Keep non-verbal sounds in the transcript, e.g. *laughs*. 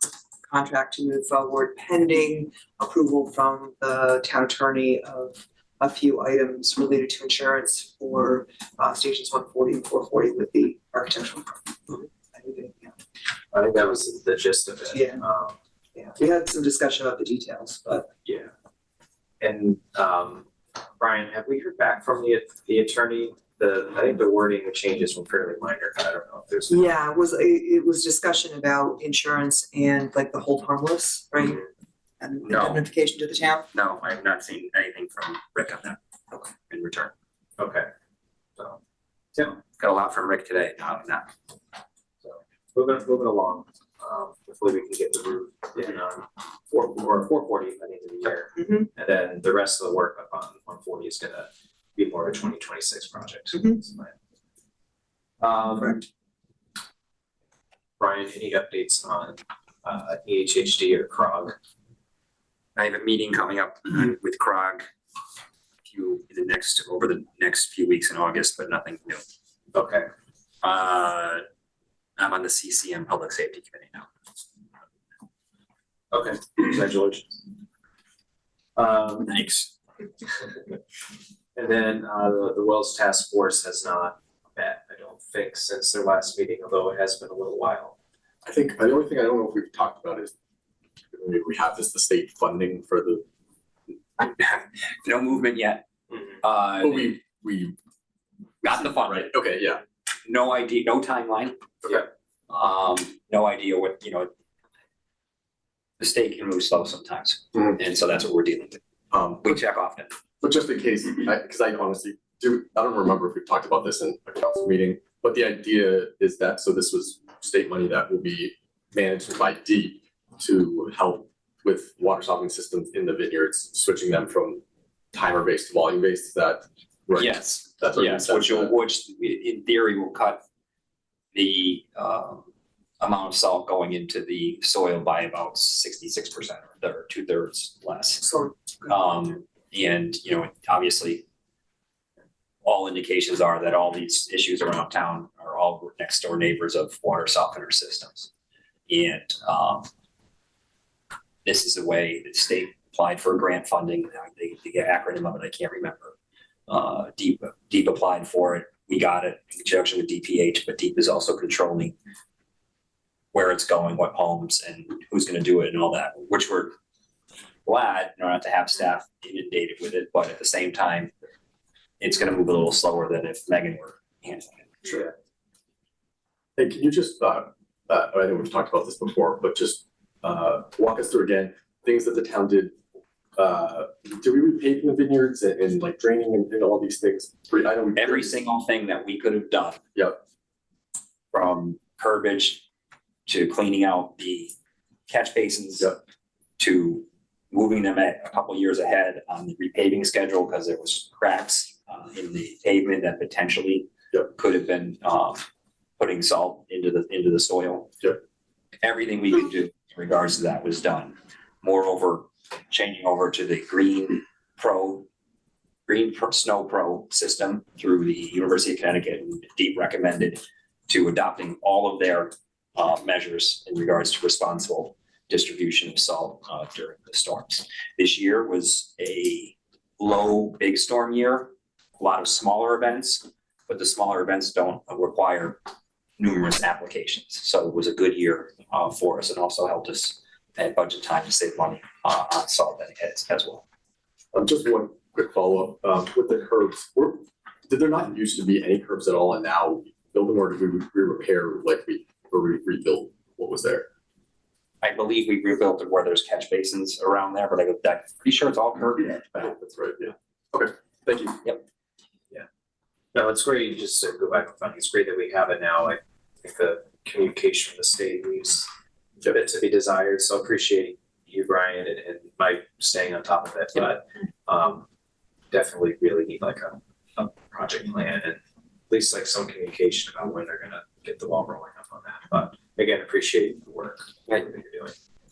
contract to move forward pending approval from the town attorney of a few items related to insurance for uh stations one forty and four forty with the architectural. firm. I think it- yeah. I think that was the gist of it. Yeah. Um, Yeah, we had some discussion about the details, but yeah. And, um, Brian, have we heard back from the, the attorney? The, I think the wording changes were fairly minor, I don't know if there's. yeah, it was, it it was discussion about insurance and like the hold harmless, right? And No. indemnification to the town. No, I have not seen anything from Rick on that. Okay. In return. Okay. So, Got a lot from Rick today, not not. moving, moving along, um, hopefully we can get the roof in on four, or four forty by the end of the year. Mhm. And then the rest of the work up on one forty is gonna be more of a twenty twenty-six project. Mhm. is my- Um, Brian, any updates on, uh, EHHD or CROG? I have a meeting coming up *clears throat* with Krog. Few, the next, over the next few weeks in August, but nothing new. Okay, Uh, I'm on the CCM Public Safety Committee now. okay, congratulations. Um, Thanks. And then uh the the Wells Task Force has not met, I don't think, since their last meeting, although it has been a little while. I think, the only thing I don't know if we've talked about is, I mean, we have this, the state funding for the, *laughs* No movement yet. Uh, but oh, we, we, got the fund, right, okay, yeah. no idea, no timeline. Okay. Um, no idea what, you know. The state can move slow sometimes, Mhm. and so that's what we're dealing with. Um, We check often. but just in case, I, cause I honestly do, I don't remember if we've talked about this in a council meeting, but the idea is that, so this was state money that will be managed by deep to help with water softening systems in the vineyards, switching them from timer-based to volume-based, is that right? Yes, That's what yes, it which will, says. which i- in theory will cut the um amount of salt going into the soil by about sixty-six percent or two thirds less. So. Um, and, you know, obviously, all indications are that all these issues around town are all next door neighbors of water softener systems. And, um, this is the way the state applied for grant funding, the, the acronym of it, I can't remember. Uh, deep, deep applied for it, we got it in conjunction with DPH, but deep is also controlling where it's going, what homes and who's gonna do it and all that, which we're glad you know, not to have staff inundated with it, but at the same time, it's gonna move a little slower than if Megan were handling it. Sure. Hey, can you just, uh, uh, I know we've talked about this before, but just, uh, walk us through again, things that the town did. Uh, do we repave the vineyards and, and like draining and, and all these things? Three- I know we- Every single thing that we could have done. Yep. From curbage to cleaning out the catch basins. Yep. To moving them at a couple years ahead on the repaving schedule because there was cracks uh, in the pavement that potentially Yep. could have been um, putting salt into the, into the soil. Yep. Everything we could do in regards to that was done. Moreover, changing over to the green pro, green Pro- snow pro system through the University of Connecticut and deep recommended to adopting all of their uh, measures in regards to responsible distribution of salt uh, during the storms. This year was a low big storm year, a lot of smaller events, but the smaller events don't require numerous applications. So it was a good year uh, for us and also helped us at budget time to save money uh, on salt as, as well. Um, just one quick follow-up, um, with the curbs, were, did there not used to be any curbs at all and now we build them or did we, we repair like we, or we rebuild what was there? I believe we rebuilt it where there's catch basins around there, but I, I'm pretty sure it's all curb. Yeah, that's right, yeah. Okay, thank you. No, it's great, just to go back to funding, it's great that we have it now, I think the communication from the state leaves a bit to be desired, so appreciate you, Brian, and and Mike staying on top of it, but um definitely really need like a a project plan and at least like some communication about when they're gonna get the ball rolling up on that, but again, appreciate the work that you're doing.